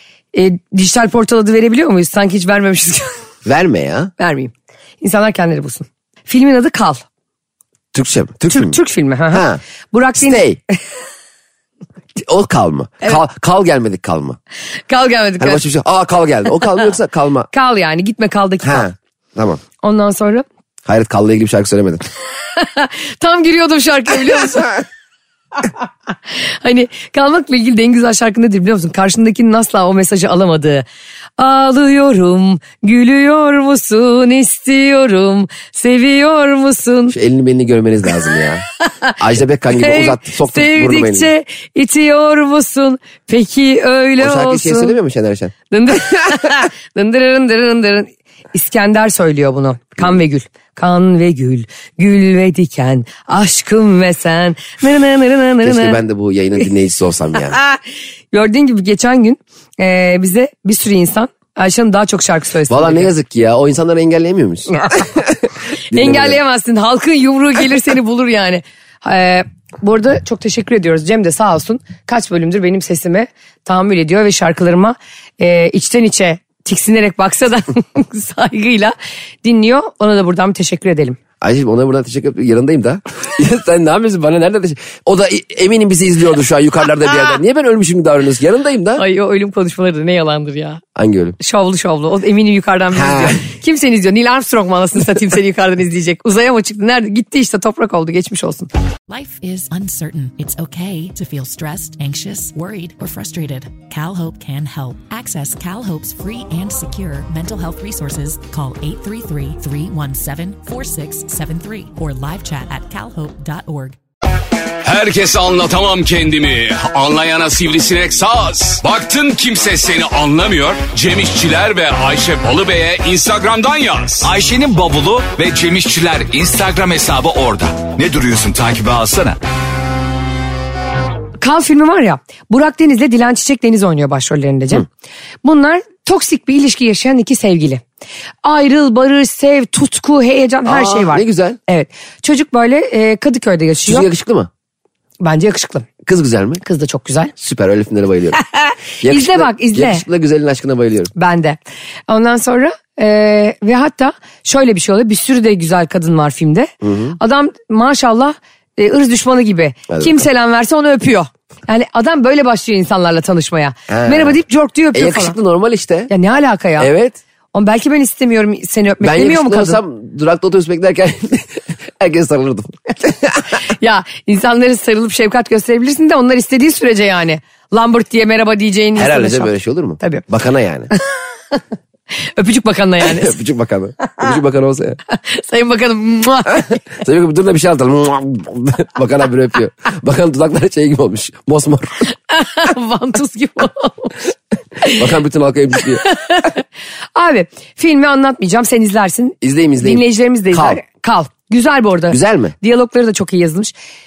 E, dijital portal adı verebiliyor muyuz? Sanki hiç vermemişiz gibi. Verme ya. Vermeyeyim. İnsanlar kendileri bulsun. Filmin adı Kal. Türkçe mi? Türk, filmi. Türk, Türk filmi. Ha. Ha. ha. Burak Deniz. Stay. o kal mı? Kal, kal gelmedik kal mı? Kal gelmedik. Hani kal. başka bir şey. Aa kal geldi. O kal mı yoksa kalma. Kal yani gitme kaldaki kal. Ha. Tamam. Ondan sonra Hayret kalla ilgili bir şarkı söylemedim. tam giriyordum şarkıya biliyor musun? hani kalmakla ilgili de en güzel şarkı nedir biliyor musun? Karşındakinin asla o mesajı alamadığı. Ağlıyorum, gülüyor musun, istiyorum, seviyor musun? Şu elini belini görmeniz lazım ya. Ajda Pekkan gibi Sev- uzattı. Soktu burnuma elini. sevdikçe itiyor musun? Peki O öyle şarkıyı şey olsun. söylemiyor mu Şener Şen? Dındır- Dındırırın dırırın dırın. İskender söylüyor bunu. Kan ve gül. Kan ve gül, gül ve diken, aşkım ve sen. Nırı nırı nırı nırı nırı. Keşke ben de bu yayının dinleyicisi olsam ya. Ah! Gördüğün gibi geçen gün eee, bize bir sürü insan Ayşe Hanım daha çok şarkı söylesin. Valla ne dedi. yazık ki ya. O insanları engelleyemiyor muyuz? Engelleyemezsin. Halkın yumruğu gelir seni bulur yani. Eee bu arada çok teşekkür ediyoruz. Cem de sağ olsun kaç bölümdür benim sesime tahammül ediyor ve şarkılarıma eee, içten içe tiksinerek baksa da saygıyla dinliyor. Ona da buradan bir teşekkür edelim. Ayşe ona buradan teşekkür ederim. Yanındayım da. Ya Sen ne yapıyorsun bana nereden teşekkür O da e- eminim bizi izliyordu şu an yukarılarda bir yerden. Niye ben ölmüşüm gibi davranıyorsun? Yanındayım da. Ay o ölüm konuşmaları da ne yalandır ya. Hangi ölüm? Şovlu şovlu. O eminim yukarıdan bizi Ha. izliyor. Kim seni izliyor? Neil Armstrong mu anasını satayım seni yukarıdan izleyecek. Uzaya mı çıktı? Nerede? Gitti işte toprak oldu. Geçmiş olsun. Life is uncertain. It's okay to feel stressed, anxious, worried, or frustrated. CalHope can help. Access CalHope's free and secure mental health resources. Call 833-317-4673 or live chat at calhope.org. Herkese anlatamam kendimi. Anlayana sivrisinek saz. Baktın kimse seni anlamıyor. Cem İşçiler ve Ayşe Balıbey'e Instagram'dan yaz. Ayşe'nin bavulu ve Cemişçiler Instagram hesabı orada. Ne duruyorsun takibe alsana. Kan filmi var ya. Burak Deniz'le Dilan Çiçek Deniz oynuyor başrollerinde Cem. Bunlar toksik bir ilişki yaşayan iki sevgili. Ayrıl, barış, sev, tutku, heyecan her Aa, şey var. ne güzel. Evet. Çocuk böyle e, Kadıköy'de yaşıyor. Çocuk yakışıklı mı? Bence yakışıklı. Kız güzel mi? Kız da çok güzel. Süper öyle filmlere bayılıyorum. İzle bak, izle. Yakışıklı güzelin aşkına bayılıyorum. E, Ben de. Ondan sonra e, ve hatta şöyle bir şey oluyor. Bir sürü de güzel kadın var filmde. Adam maşallah e, ırz düşmanı gibi. Hadi Kim selam verse onu öpüyor. Yani adam böyle başlıyor insanlarla tanışmaya. He. Merhaba deyip cork diyor E, öpüyor yakışıklı falan. normal işte. Ya ne alaka ya? Evet. Ama belki ben istemiyorum seni öpmek Ben demiyor mu yakışıklı kadın? olsam durakta otobüs beklerken herkes sarılırdım. Ya insanlara sarılıp şefkat gösterebilirsin de onlar istediği sürece yani. Lambert diye merhaba diyeceğin insana Herhalde de şap- böyle şey olur mu? Tabii. Bakana yani. Öpücük bakanına yani. Öpücük bakanı. Öpücük bakanı olsa ya. Sayın bakanım. muah. Sayın Bakanım, dur da bir şey atalım. Bakan abi öpüyor. Bakan dudakları şey gibi olmuş. Mosmor. Vantuz gibi olmuş. Bakan bütün halka emzikliyor. Abi filmi anlatmayacağım sen izlersin. İzleyeyim izleyeyim. Dinleyicilerimiz de izler. Kal. Kal. Güzel bu arada. Güzel mi? Diyalogları da çok iyi yazılmış.